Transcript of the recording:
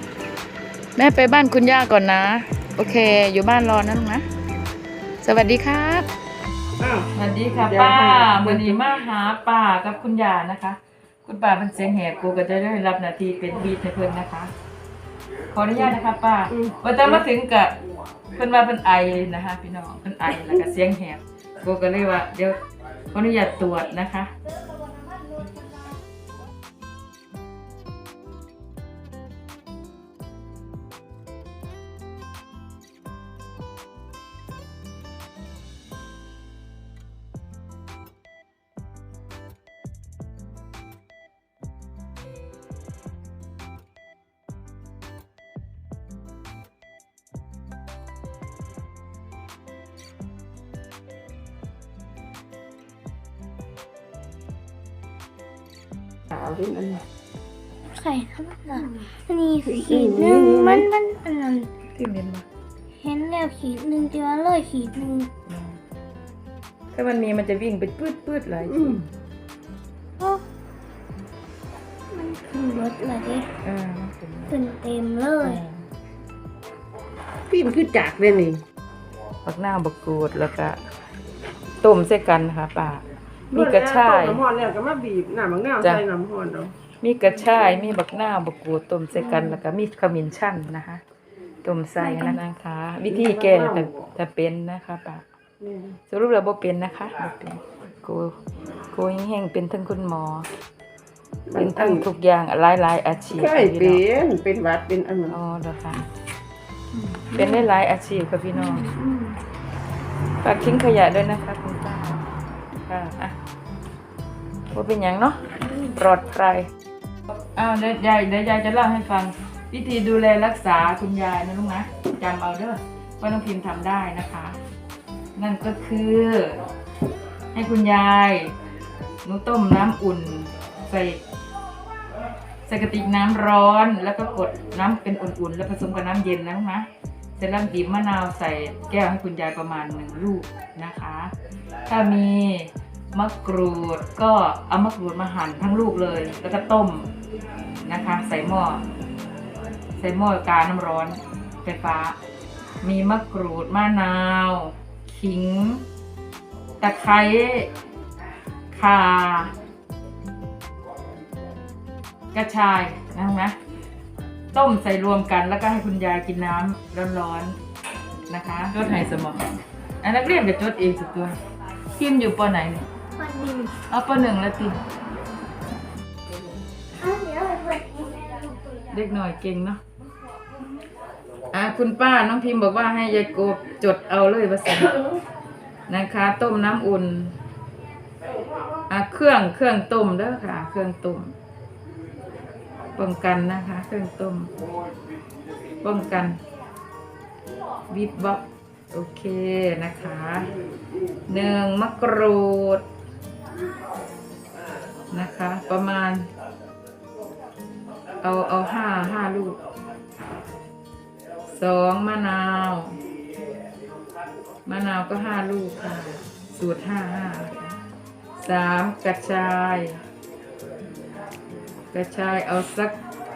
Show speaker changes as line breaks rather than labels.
แม่ไปบ้านคุณย่าก่อนนะ โอเค อยู่บ้านรอนะลุงนะ สวัสดีครับ
อ้าว
สวัสดีค่ะ
เดี๋ยว
ป้า
ให้
วันนี้มาหาป้ากับคุณย่านะคะ คุณป้าเป็นเสียงแหบกูก็จะได้รับหน้าที่เป็นบีทในเพิ่นนะคะ ขออนุญาตนะคะป้าวันตอนมาถึงกับเพิ่นว่าเพิ่นไอนะคะพี่น้องเพิ่นไอแล้วก็เสียงแหบกูก็เลยว่าเดี๋ยวขออนุญาตตรวจนะคะ
สาวที่มัน
ไข่ทั้งหมดน่ะอันนี้ขีดหนึ่งมันมันอันนั้น
ที่เรียนมา
เห็นแล้วขีดหนึ่งจะว่าเลยขีดหนึ่ง
ถ้ามันมีมันจะวิ่งเป็นปืดปืดๆเลย
อืม
โอ้มันขึ้นรถเลยดิ
อ่ามันเป็น
ขึ้นเต็มเลย
พี่มันคือจากเลยนี่
ปักหน้าบกกูดแล้วก็ต้มใส่กันค่ะป้า มีกระชาย
ต้มน้ำร้อนแล้วก็มาบีบน้ำมะนาว
จ้ะ
ใส่น้ำร้อนเอา
มีกระชาย มีบักหน้าบกกูดต้มใส่กันแล้วก็มีขมิ้นชั่นนะคะต้มใส่นะนะคะ วิธีแก้ถ้าถ้าเป็นนะคะป้า
นี่
สรุปแล้วบ่เป็นนะคะบ่เป็นกูกูแห้งๆเป็นทั้งคุณหมอ เป็นทั้งทุกอย่างหลายๆอาชีพ
เคยเป็นเป็นหวัดเป็นอันนั้น
อ๋อเหรอคะเป็นได้หลายอาชีพค่ะพี่น้องฝากทิ้งขยะด้วยนะคะคุณป้าค่ะอะ ว่าเป็นอย่างเนาะปลอดภัยอ้าวเดี๋ยวยายเดี๋ยวยายจะเล่าให้ฟัง วิธีดูแลรักษาคุณยายนะลูกนะจำเอาเด้อว่าน้องพิมพ์ทำได้นะคะ นั่นก็คือ ให้คุณยายหนูต้มน้ำอุ่นใส่ใส่กระติกน้ำร้อนแล้วก็กดน้ำเป็นอุ่นๆ แล้วผสมกับน้ำเย็นนะลูกนะเสร็จแล้วบีบมะนาวใส่แก้วให้คุณยายประมาณหนึ่งลูกนะคะ ถ้ามี มะกรูดก็เอามะกรูดมาหั่นทั้งลูกเลย แล้วก็ต้มนะคะ ใส่หม้อใส่หม้อกาน้ำร้อนไฟฟ้า มีมะกรูดมะนาว ขิง ตะไคร้ข่ากระชายนะนะต้มใส่รวมกันแล้วก็ให้คุณยายกินน้ำร้อนๆนะคะจดให้สมองอันนักเรียนไปจดเองสุดตัวพิมพ์อยู่ปไหนเนี่ย
วันหนึ่ง
เอาปหนึ่งแล้วติ
อ้าวเดี๋ยวไปเปิดให้แม่ดู
เด็กหน่อยเก่งเนาะอะคุณป้าน้องพิมพ์บอกว่าให้ยายโกบจดเอาเลยภาษานะคะ ต้มน้ำอุ่นอะเครื่องเครื่องต้มเด้อค่ะ เครื่องต้มป้องกันนะคะ เครื่องต้มป้องกันวิบวับโอเคนะคะหนึ่งมะกรูด นะคะ ประมาณ เอาเอาห้าห้าลูกสองมะนาว มะนาวก็ห้าลูกค่ะ สูตรห้าห้าสามกระชาย กระชายเอาสัก